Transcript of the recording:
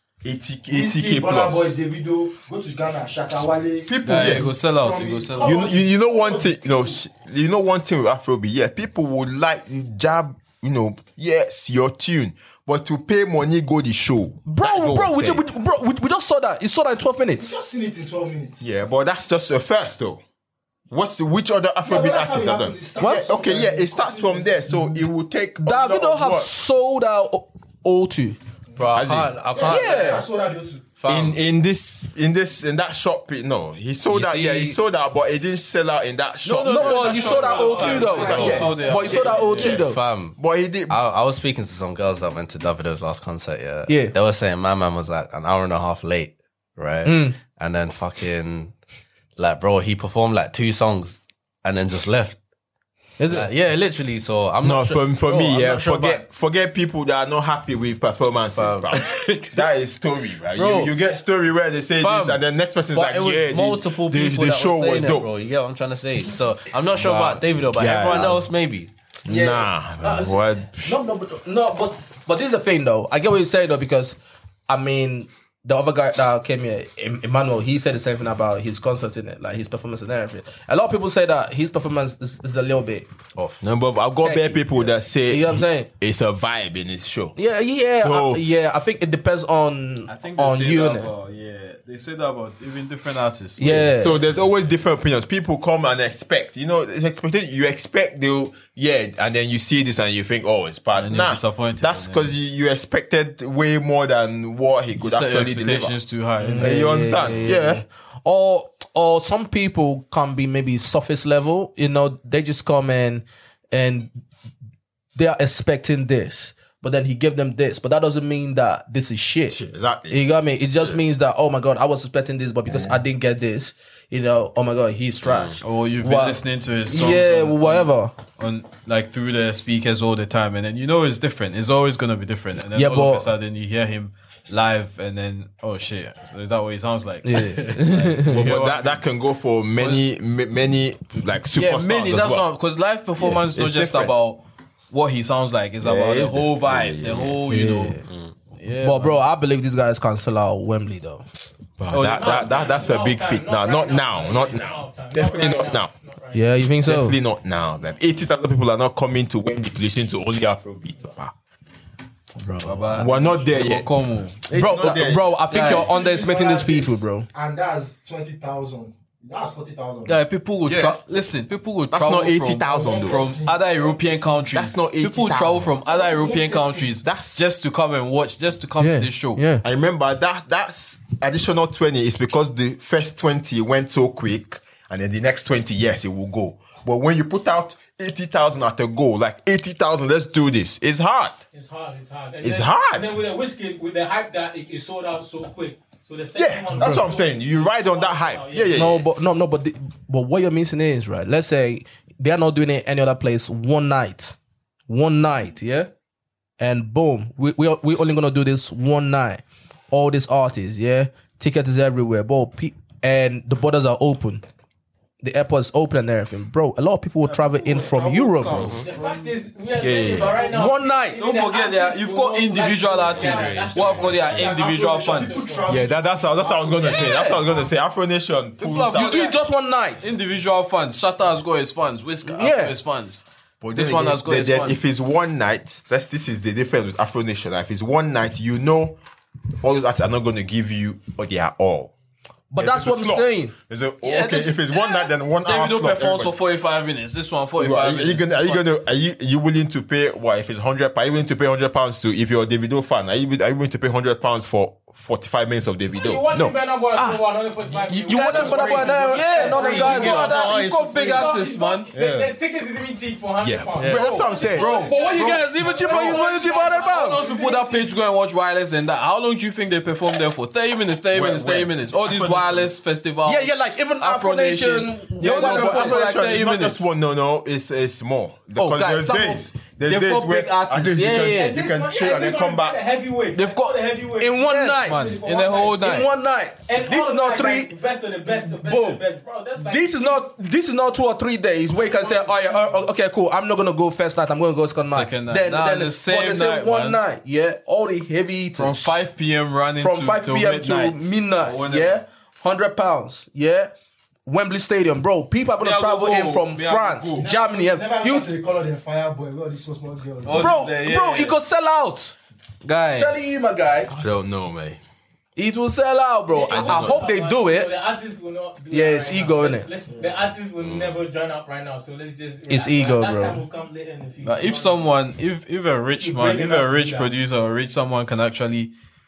80, Whiskey, 80k Burna Boy, plus. Davido, go to Ghana, Shatawale. People, Yeah, yeah. it will sell out. It will sell out. You, you you know one thing you know sh- you know one thing with Afrobeat yeah people would like you jab you know yes your tune but to pay money go the show. That is Bro, what bro, we're we, ju- saying. we, bro we, we just saw that. You saw that in 12 minutes. Just seen it in 12 minutes. Yeah, but that's just the first though. What's the, which other Afrobeat that's how artists it have done? happens. It What? starts Okay, from- yeah, it starts from there, so it will take. Davido have sold out O- O2. Bro, I can't- I can't- I saw that video too. In in this in this in that shop, eh, no, he sold You out. Yeah, he see- sold out, but it didn't sell out in that shop. no, no, you sold out O2 though. Yeah. But you sold out O2 though. Fam. But he did. I, I was speaking to some girls that went to Davido's last concert, yeah. Yeah. They were saying my man was like an hour and a half late, right? Hmm. Mm. And then fucking, like, bro, he performed like two songs and then just left. Is it? yeah, literally. So I'm no, not sure. for, for bro, me, I'm yeah. not sure forget about- forget people that are not happy with performances. bro. that is story, right? Bro. You, you get story where they say Fam. this, and then next person's But like, it was yeah, the- multiple the, people the that show were saying was dope. It, bro. You get what I'm trying to say? So I'm not sure Nah. about Davido, but Yeah, everyone nah. else maybe. Yeah. Nah, it's- what? No, no, but no, but but this is the thing though. I get what you're saying though because I mean the other guy that came here, Em- Emmanuel, he said the same thing about his concerts in it, like his performance and everything. A lot of people say that his performance is, is a little bit off. No, but I've got bare Techie, people that say You know what I'm saying? it's a vibe in this show. Yeah, yeah, So- I, yeah. I think it depends on I think they on say you. that innit? about, yeah, they say that about even different artists. So there's always different opinions. People come and expect, you know, it's expected. You expect they'll, yeah, and then you see this and you think, oh, it's bad. you're Nah, disappointed, that's and because you, you expected way more than what he you could set your actually deliver. expectations too high. Yeah, you understand? Yeah. Or or some people can be maybe surface level. You know, they just come in and they are expecting this. But then he gave them this, but that doesn't mean that this is shit. Exactly. You got me. It just means that oh my god, I was expecting this, but because I didn't get this, you know, oh my god, he's trash. Or you've been Wha- listening to his songs yeah, on- whatever. on like through the speakers all the time, and then you know it's different. It's always gonna be different, and then Yeah, all but- of a sudden you hear him live, and then oh shit, so is that what he sounds like? Yeah. But, You know but what I that, that can go for many, ma- many like yeah, superstars many. as That's well. not because live performance Yeah, is not it's just different. about what he sounds like. It's about the whole vibe, the whole you know. Yeah, but bro, I believe these guys can sell out Wembley though. But that, that, that, that's a big feat. Nah, not now, not now. Definitely not now. Yeah, you think so? Definitely not now. man. 80,000 people are not coming to Wembley to listen to only Afrobeat. man. Baba, We're not there Baba yet. Komu. Bro, not there. bro, I think Guys, you're underestimating these people, bro. And that's 20,000. That's 40,000. Yeah, people would Yeah. tra- listen. People would That's travel not 80,000 from, though. from other European countries. That's not people would 80,000. travel from other European countries That's- just to come and watch, just to come Yeah, to this show. yeah. I remember that that's additional 20 is because the first 20 went so quick and then the next 20 yes it will go. But when you put out 80,000 at a go, like 80,000 let's do this. It's hard. It's hard. It's hard. And It's then, hard. And then with the whiskey, with the hype that it, it sold out so quick. So the second Yeah, one that's was- what I'm saying. You ride on that hype. Yeah, yeah. No, yeah. but no, no, but the, but what you're missing is right. Let's say they are not doing it any other place. One night, one night, yeah, and boom, we we are- we only gonna do this one night. All these artists, yeah, tickets is everywhere, bro. Pe- and the borders are open, the airport's open and everything, bro. A lot of people will travel in from Europe, bro. The fact is, we are saying it, but right now, One night. even Don't the forget that artists you've will got not individual like- artists. Yeah, that's What I've true. got their individual fans. Yeah, that, that's how that's what I was gonna say. That's what I was gonna say. Afro Nation pulls have- You out. do it just one night. Individual fans. Shatta has got his fans. Whisker has Yeah. got his fans. But this then one again, has got then- his then fans. If it's one night, that's this is the difference with Afro Nation. Like, If it's one night, you know all those artists are not gonna give you what they are all. But There's that's a what I'm slot. saying. There's a- Yeah, okay, this- if it's one night, then one hour Davido slot. performs everybody. for 45 minutes. This one, 45 Right, Are minutes. you gonna? Are this you one. gonna? Are you you willing to pay? What if it's hundred? Are you willing to pay hundred pounds to if you're a Davido fan? Are you are you willing to pay hundred pounds for forty five minutes of You Davido? watch No. Burna Boy for 145 Ah. You, minutes. you want That's them for that free. boy now? Yeah, no, them guys. You got, got that. you've got big artists, man. The, the tickets is even cheap for 100 Yeah, pounds. But that's what I'm saying. Bro, For what you guys, even cheaper, you want cheaper than All pounds. those people that pay to go and watch wireless and that. How long do you think they perform there for? 30 minutes, 30 minutes, 30 minutes. All these wireless festivals. Yeah, yeah, like even Afro Nation. They Yeah, all go no, but perform for like It's 30 not minutes. Oh, just one, no, no, it's it's more. Because guys, there's some of- days, there's they've days got where big artists. at least Yeah, you can, yeah. you This can one- chill yeah, and this then come one back. got The heavyweight. They've got- the heavyweight. in one Yes, night. man. For In the one whole night. night. In one night. And this is all not of them, three. like, the best of the best, the best Boom. of the best, bro. That's like this is not this is not two or three days where you can say, oh yeah, oh, okay, cool. I'm not gonna go first night. I'm gonna go second night. Second night. Then, Nah, then the same but they say night, man. one night. Yeah, all the heavy eaters From 5 p.m. running from to, 5 till p.m. midnight. to midnight. Or whenever. yeah, hundred pounds. Yeah. Wembley Stadium, bro. People are gonna Yeah, travel go, in from yeah, France, go. Germany. Never You, you the color of the fire boy. Well, this was small girl. Oh, bro, yeah, yeah, bro, yeah. you could sell out. Guy. Telling you, my guy. I don't know, man. It will sell out, bro. I, I hope they do So it. the artist will not. Do Yeah, that it's right ego, now. innit? Let's- let's- The artist will never join up right now, so let's just. It's relax. ego, that bro. Time will come later in the future. Like if someone, if if a rich You man, bring if it a up, rich yeah. producer or rich someone can actually